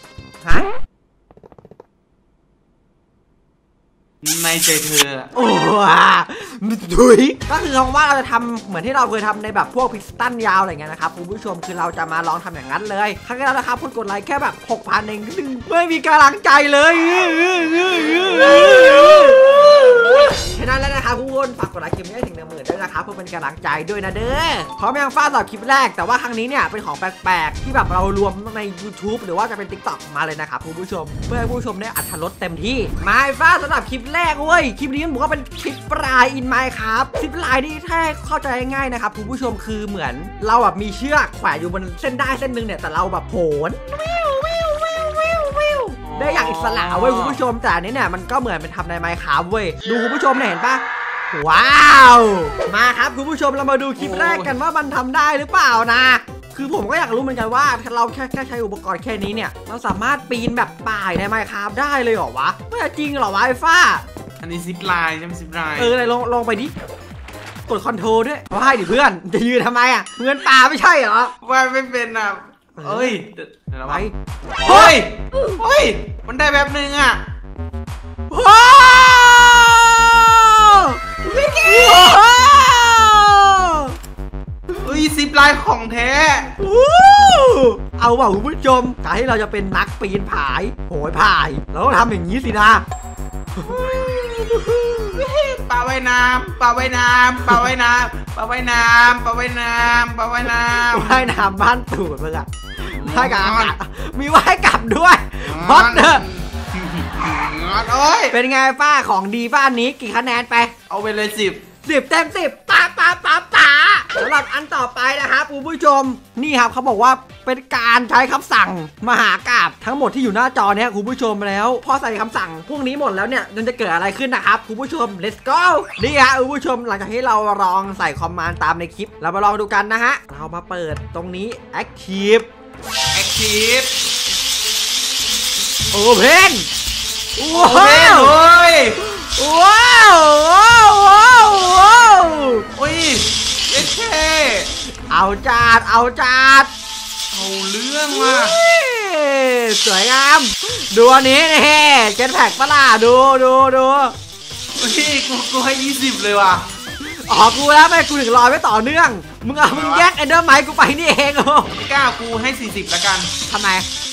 ฮะในใจเธออะโอ้ว้าดุยก็คือคำว่าเราจะทำเหมือนที่เราเคยทำในแบบพวกพิสตันยาวอะไรเงี้ยนะครับคุณผู้ชมคือเราจะมาลองทำอย่างนั้นเลยครั้งที่แล้วนะครับคุณกดไลค์แค่แบบ6,000เองซึ่งไม่มีกำลังใจเลย เพื่อเป็นกำลังใจด้วยนะเด้อพร้อมยังฟ้าสำหรับคลิปแรก แต่ว่าครั้งนี้เนี่ยเป็นของแปลกๆ ที่แบบเรารวมใน YouTube หรือว่าจะเป็น TikTok มาเลยนะครับคุณผู้ชม เพื่อให้ผู้ชมได้อัธรสเต็มที่มาฟ้าสำหรับคลิปแรกเว้ยคลิปนี้มันบอกว่าเป็นคลิปปลายอินไมค์ครับคลิปปลายนี่ถ้าเข้าใจง่ายๆนะครับคุณผู้ชมคือเหมือนเราแบบมีเชือกแขวนอยู่บนเส้นได้เส้นหนึ่งเนี่ยแต่เราแบบโผนได้อย่างอิสระเว้ยคุณผู้ชมแต่อันนี้เนี่ยมันก็เหมือนเป็นทำในไมค์ครับเว้ยดูคุณผู้ชมเนี่ยเห็นปะ ว้าว มาครับคุณผู้ชมเรามาดูคลิปแรกกันว่ามันทำได้หรือเปล่านะ คือผมก็อยากรู้เหมือนกันว่าถ้าเราแค่แค่ใช้อุปกรณ์แค่นี้เนี่ย เราสามารถปีนแบบป่ายในไมค์ครับได้เลยเหรอวะไม่จริงเหรอวะไอ้ฟ้า อันนี้ซิปไลน์ใช่ไหมซิปไลน์เออไหนลองลองไปดิกดคอนโทรลด้วยว่าให้ดิเพื่อนจะยืนทำไมอะเงินป่าไม่ใช่เหรอว่าไม่เป็นอะเอ้ยเดี๋ยวเดี๋ยวระไปวังเฮ้ยเฮ้ยมันได้แบบนึงอะว้าว วิกกี้ว้าวเฮ้ยซิปไลน์ของแท้วู้เอาว่ะคุณผู้ชมการที่เราจะเป็นนักปีนผาย โหยผาย เราต้องทำอย่างนี้สินะปลาว่ายน้ำปลาว่ายน้ำปลาว่ายน้ำปลาว่ายน้ำปลาว่ายน้ำปลาว่ายน้ำว่ายน้ำบ้านตูดมึงอะว่ายกับอากาศมีว่ายกลับด้วยฮอตเนอะง อนโอ้ยเป็นไงป้าของดีป้าอันนี้กี่คะแนนไป เอาไปเลยสิบสิบเต็มสิบป้าป้าป้าป้าสำหรับอันต่อไปนะครับคุณผู้ชม นี่ครับเขาบอกว่าเป็นการใช้คำสั่งมหากาบทั้งหมดที่อยู่หน้าจอเนี่ยคุณผู้ชมแล้ว พอใส่คำสั่ง พวกนี้หมดแล้วเนี่ยมันจะเกิดอะไรขึ้นนะครับคุณผู้ชม let's go นี่ฮะคุณผู้ชมหลังจากที่เราลองใส่คอมมานด์ตามในคลิป เรามาลองดูกันนะฮะ เรามาเปิดตรงนี้ active แอคทีฟ open โอ้ ว้ายวโอ้ยว้าวว้าวว้าวว้าวโอ้ยเอเท่เอาจัดเอาจัดเอาเรื่องว่ะเฮ้ยสวยงามดูอันนี้นี่เจ็ตแพ็กปะล่ะดูดูดูเฮ้ยกูกูให้ยี่สิบเลยว่ะอ๋อกูแล้วไม่กูถึงรอยไม่ต่อเนื่อง มึงเอามึงแยกไอเดอร์ไมค์กูไปนี่เองโอ้ไม่กล้ากูให้สี่สิบละกันทำไม